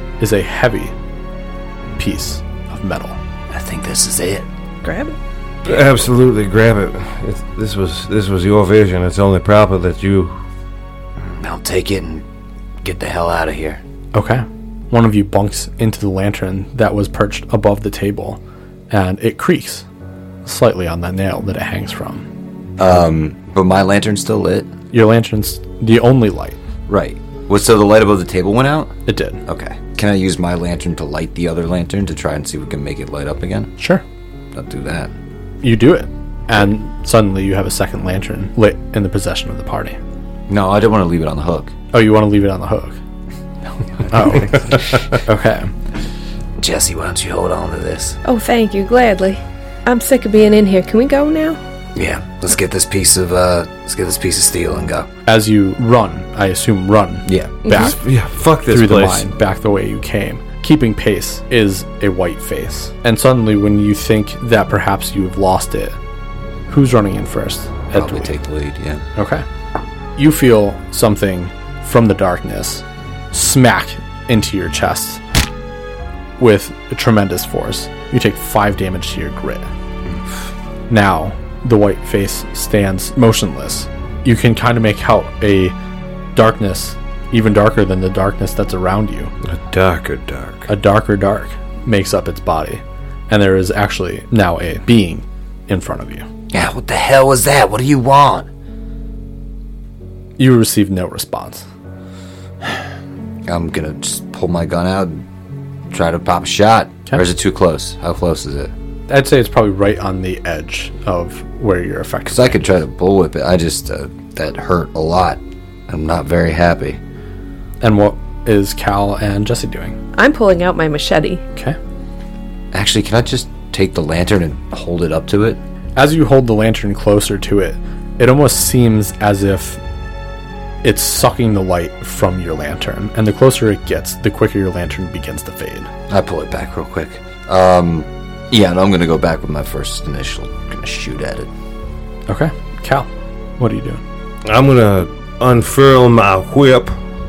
is a heavy piece of metal. I think this is it. Grab it. Absolutely grab it. It's, this was this was your vision. It's only proper that you I'll take it and get the hell out of here. Okay. One of you bunks into the lantern that was perched above the table, and it creaks slightly on the nail that it hangs from. But my lantern's still lit. Your lantern's the only light. Right. What? So the light above the table went out. It did. Okay. Can I use my lantern to light the other lantern to try and see if we can make it light up again? Sure. I'll do that. You do it. And suddenly you have a second lantern lit in the possession of the party. No, I don't want to leave it on the hook. Oh, you want to leave it on the hook? Oh. okay. Jesse, why don't you hold on to this? Oh, thank you. Gladly. I'm sick of being in here. Can we go now? Yeah, let's get this piece of uh, let's get this piece of steel and go. As you run, I assume run Yeah. back Yeah, fuck this through the place. mine back the way you came. Keeping pace is a white face. And suddenly, when you think that perhaps you have lost it, who's running in first? Probably Edward. take the lead. Yeah. Okay. You feel something from the darkness smack into your chest with tremendous force. You take five damage to your grit. Now, the white face stands motionless. You can kind of make out a darkness, even darker than the darkness that's around you A darker dark. a darker dark makes up its body, and there is actually now a being in front of you. Yeah, what the hell was that? What do you want? You receive no response. I'm gonna just pull my gun out and try to pop a shot. Or is it too close? How close is it? I'd say it's probably right on the edge of where you're affected. Because I could try to bullwhip it. I just uh, that hurt a lot. I'm not very happy. And what is Cal and Jesse doing? I'm pulling out my machete. Okay. Actually, can I just take the lantern and hold it up to it? As you hold the lantern closer to it, it almost seems as if it's sucking the light from your lantern. And the closer it gets, the quicker your lantern begins to fade. I pull it back real quick. Um, yeah, and I'm gonna go back with my first initial. Gonna shoot at it. Okay. Cal, what are you doing? I'm gonna unfurl my whip